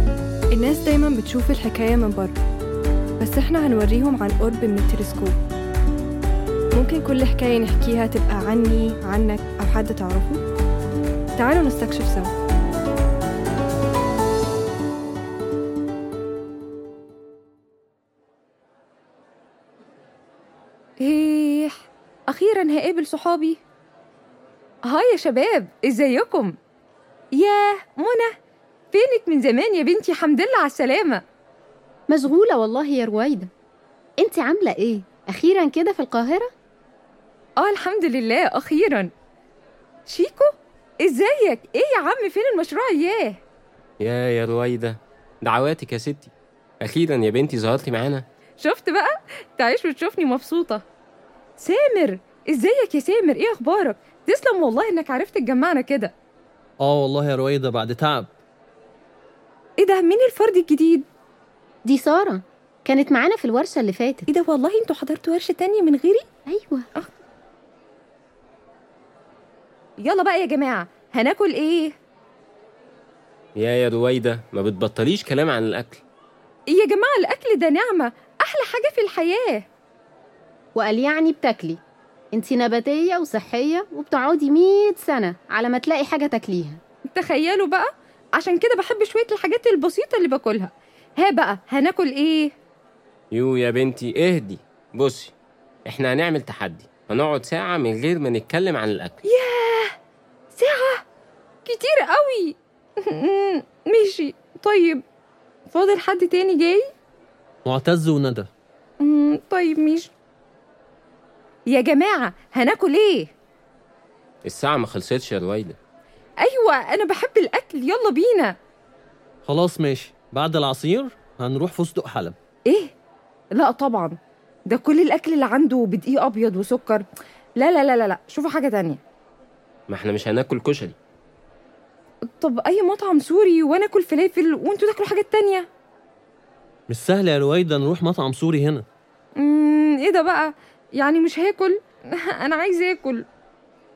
الناس دايما بتشوف الحكاية من بره بس إحنا هنوريهم عن قرب من التلسكوب. ممكن كل حكاية نحكيها تبقى عني عنك أو حد تعرفه؟ تعالوا نستكشف سوا. إيه. أخيرا هقابل صحابي. هاي يا شباب إزيكم؟ ياه منى فينك من زمان يا بنتي؟ حمد لله على السلامة. مشغولة والله يا رويدة. أنت عاملة إيه؟ أخيرا كده في القاهرة؟ آه الحمد لله أخيرا. شيكو إزيك؟ إيه يا عم فين المشروع؟ اياه يا يا رويدة دعواتك يا ستي. أخيرا يا بنتي ظهرتي معانا. شفت بقى؟ تعيش وتشوفني مبسوطة. سامر إزيك يا سامر؟ إيه أخبارك؟ تسلم والله إنك عرفت تجمعنا كده. آه والله يا رويدة بعد تعب. إيه ده؟ مين الفرد الجديد؟ دي سارة. كانت معانا في الورشة اللي فاتت. إيه ده؟ والله أنتوا حضرتوا ورشة تانية من غيري؟ أيوة. يلا بقى يا جماعة هناكل إيه؟ يا يا رويدة ما بتبطليش كلام عن الأكل. يا جماعة الأكل ده نعمة أحلى حاجة في الحياة. وقال يعني بتاكلي. انت نباتية وصحية وبتقعدي مية سنة على ما تلاقي حاجة تاكليها. تخيلوا بقى عشان كده بحب شوية الحاجات البسيطة اللي باكلها. ها بقى هناكل إيه؟ يو يا بنتي اهدي. بصي إحنا هنعمل تحدي. هنقعد ساعة من غير ما نتكلم عن الأكل. ساعة؟ كتير قوي! ماشي. طيب فاضل حد تاني جاي؟ معتز وندى طيب ماشي. يا جماعة هناكل إيه؟ الساعة ما خلصتش يا رويدة أيوه أنا بحب الأكل. يلا بينا. خلاص ماشي. بعد العصير هنروح فستق حلب. إيه؟ لا طبعا. ده كل الأكل اللي عنده بدقيق أبيض وسكر. لا لا لا لا لا. شوفوا حاجة تانية. ما إحنا مش هناكل كشري. طب أي مطعم سوري وأنا أكل فلافل وأنتوا تاكلوا حاجات تانية؟ مش سهل يا رويدة نروح مطعم سوري هنا. امم إيه ده بقى؟ يعني مش هاكل. أنا عايز آكل.